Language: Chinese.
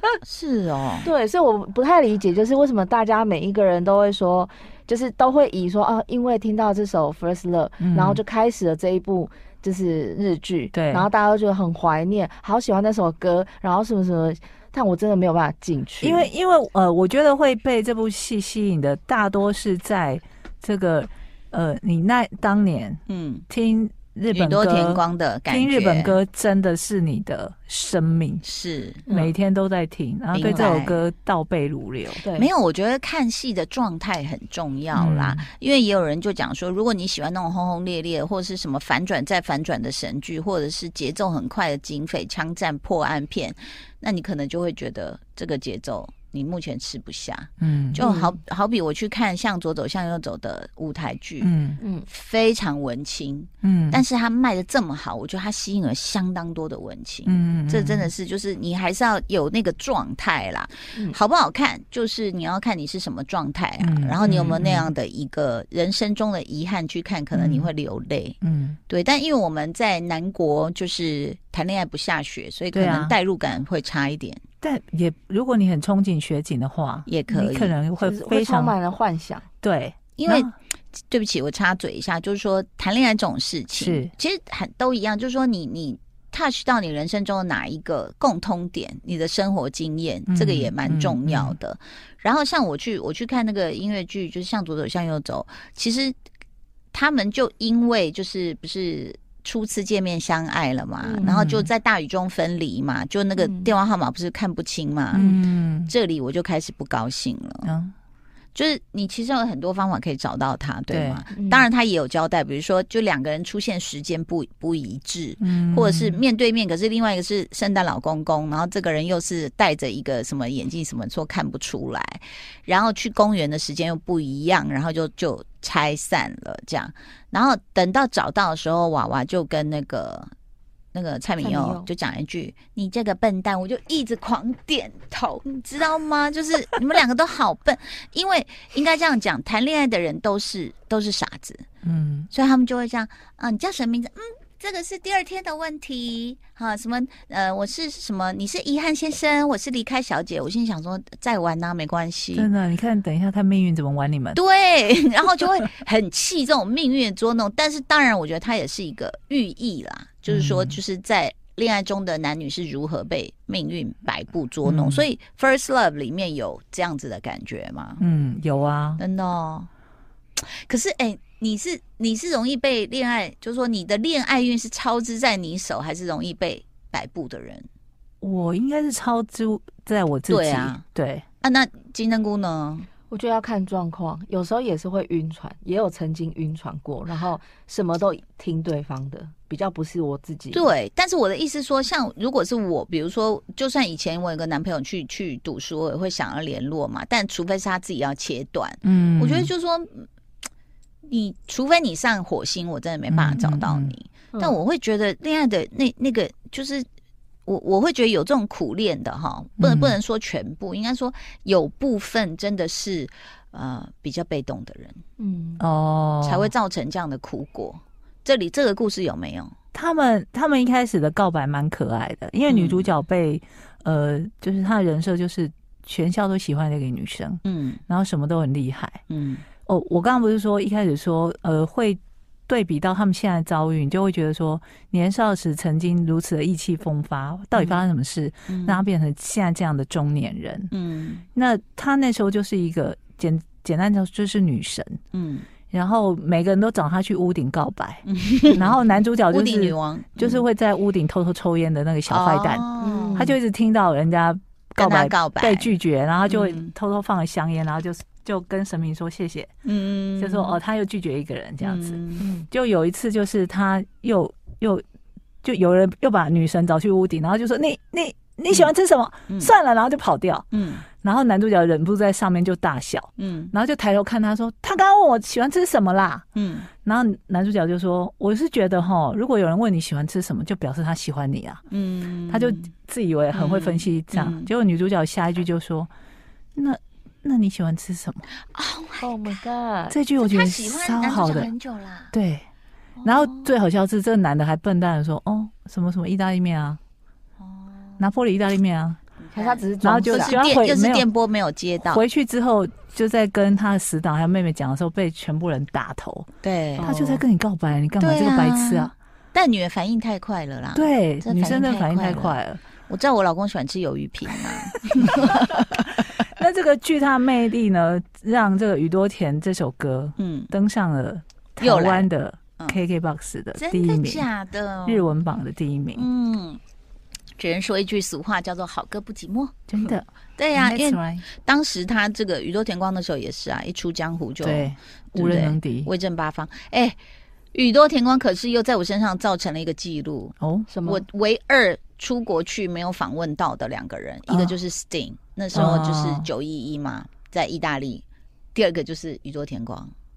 是哦，对，所以我不太理解，就是为什么大家每一个人都会说，就是都会以说啊，因为听到这首《First Love、嗯然后就开始了这一部。就是日剧，对然后大家都觉得很怀念，好喜欢那首歌，然后什么什么，但我真的没有办法进去，因为因为呃，我觉得会被这部戏吸引的，大多是在这个呃，你那当年嗯，听日宇本多歌，田光的感觉，听日本歌真的是你的生命，是。嗯每天都在听，然后对明这首白歌倒背如流。对没有，我觉得看戏的状态很重要嗯啦，因为也有人就讲说，如果你喜欢那种轰轰烈烈或者是什么反转再反转的神剧，或者是节奏很快的警匪枪战破案片，那你可能就会觉得这个节奏你目前吃不下。嗯，就好好比我去看向左走向右走的舞台剧，嗯嗯，非常文青，嗯，但是是它卖的这么好，我觉得它吸引了相当多的文青。嗯这真的是，就是你还是要有那个状态啦，嗯好不好看，就是你要看你是什么状态啊，嗯然后你有没有嗯那样的一个人生中的遗憾去看，可能你会流泪。嗯对，但因为我们在南国就是谈恋爱不下雪，所以可对啊能代入感会差一点，但也，如果你很憧憬雪景的话，也可以你可能会就是非会充常满了幻想，对，因为那对不起，我插嘴一下，就是说谈恋爱这种事情，是其实很都一样，就是说你你 touch 到你人生中的哪一个共通点，你的生活经验，嗯这个也蛮重要的。然后像我去我去看那个音乐剧，就是向左走向右走，其实他们就因为就是不是。初次见面相爱了嘛，嗯然后就在大雨中分离嘛，就那个嗯电话号码不是看不清嘛，嗯这里我就开始不高兴了。嗯就是你其实有很多方法可以找到他，对吗？嗯当然，他也有交代，比如说，就两个人出现时间不不一致，嗯或者是面对面，可是另外一个是圣诞老公公，然后这个人又是戴着一个什么眼镜，什么说看不出来，然后去公园的时间又不一样，然后就就拆散了这样。然后等到找到的时候，娃娃就跟那个那个蔡明蔡明佑佑就讲一句：“你这个笨蛋！”我就一直狂点头，你知道吗？ 就是你们两个都好笨，因为应该这样讲，谈恋爱的人都是都是傻子，嗯所以他们就会这样啊，你叫什么名字？嗯，这个是第二天的问题。哈、什么？呃，我是什么？你是遗憾先生，我是离开小姐。我心里想说，再玩呐、啊没关系。真的，你看，等一下看命运怎么玩你们。对， 然后就会很气这种命运的捉弄。但是当然，我觉得它也是一个寓意啦，就是说，嗯就是在恋爱中的男女是如何被命运摆布捉弄。嗯所以，《First Love》里面有这样子的感觉吗？嗯，有啊，真的、哦。可是，哎、你是你是容易被恋爱，就是说你的恋爱运是操之在你手，还是容易被摆布的人我应该是超支在我自己，对啊对啊？那金针菇呢？我觉得要看状况，有时候也是会晕船，也有曾经晕船过，然后什么都听对方的，比较不是我自己。，对，但是我的意思说，像如果是我，比如说，就算以前我有个男朋友去去读书，我也会想要联络嘛，但除非是他自己要切断，嗯我觉得就是说。嗯你除非你上火星，我真的没办法找到你。嗯但我会觉得恋爱的那那个就是。我我会觉得有这种苦恋的哈，不能嗯不能说全部，应该说有部分真的是呃比较被动的人、嗯，哦才会造成这样的苦果。这里这个故事有没有？他们他们一开始的告白蛮可爱的，因为女主角被、嗯呃，就是她的人设就是全校都喜欢那个女生，嗯然后什么都很厉害。嗯哦，我刚刚不是说一开始说呃会。对比到他们现在的遭遇，你就会觉得说，年少时曾经如此的意气风发，到底发生什么事，嗯让他变成现在这样的中年人？嗯那他那时候就是一个简简单讲就是女神，嗯，然后每个人都找他去屋顶告白，然后男主 屋角哦就顶女是王嗯就是会在屋顶偷偷抽烟的那个小坏蛋，哦他就一直听到人家跟告他白告白被拒绝，然后就会嗯偷偷放了香烟，然后就就跟神明说谢谢，嗯就说哦他又拒绝一个人这样子，嗯嗯就有一次就是他又又就有人又把女神找去屋顶，然后就说你你你喜欢吃什么？嗯算了，然后就跑掉。嗯然后男主角忍不住在上面就大笑，嗯然后就抬头看他说：“他刚刚问我喜欢吃什么啦嗯，？”然后男主角就说：“我是觉得哈，如果有人问你喜欢吃什么，就表示他喜欢你啊。”嗯，他就自以为很会分析这样，嗯嗯结果女主角下一句就说：“那那你喜欢吃什么，Oh my？” god！这句我觉他得呃喜欢超男好主角的，很久啦。对。然后哦最好笑是，这个男的还笨蛋的说：“哦，什么什么意大利面啊，拿破里意大利面啊。还是他只是然后装就哦又傻是就要电回又啊没是有电波没有接”到，回去之后就在跟他的死党还有妹妹讲的时候，被全部人打头。对哦他就在跟你告白，你干嘛对啊这个白痴啊？但女儿反应太快了啦。，对啊这，女生的反反应应太太快快了。我知道我老公喜欢吃鱿鱼皮嘛。那这个巨大魅力呢，让这个宇多田这首歌嗯，登上了台又来湾的嗯 KKBOX 的 第真一的名，假的？日文榜的第一名，嗯，只能说一句俗话，叫做“好歌不寂寞真的。”。对呀、因 That's 为 right 当时他这个宇多田光的时候也是啊，一出江湖就对，对无人能敌威震八方。哎，宇多田光可是又在我身上造成了一个记录，哦。什么我？唯二出国去没有访问到的两个人，一啊个就是 Sting，那时候就是啊九一一嘛，在意大利；第二个就是宇多田光。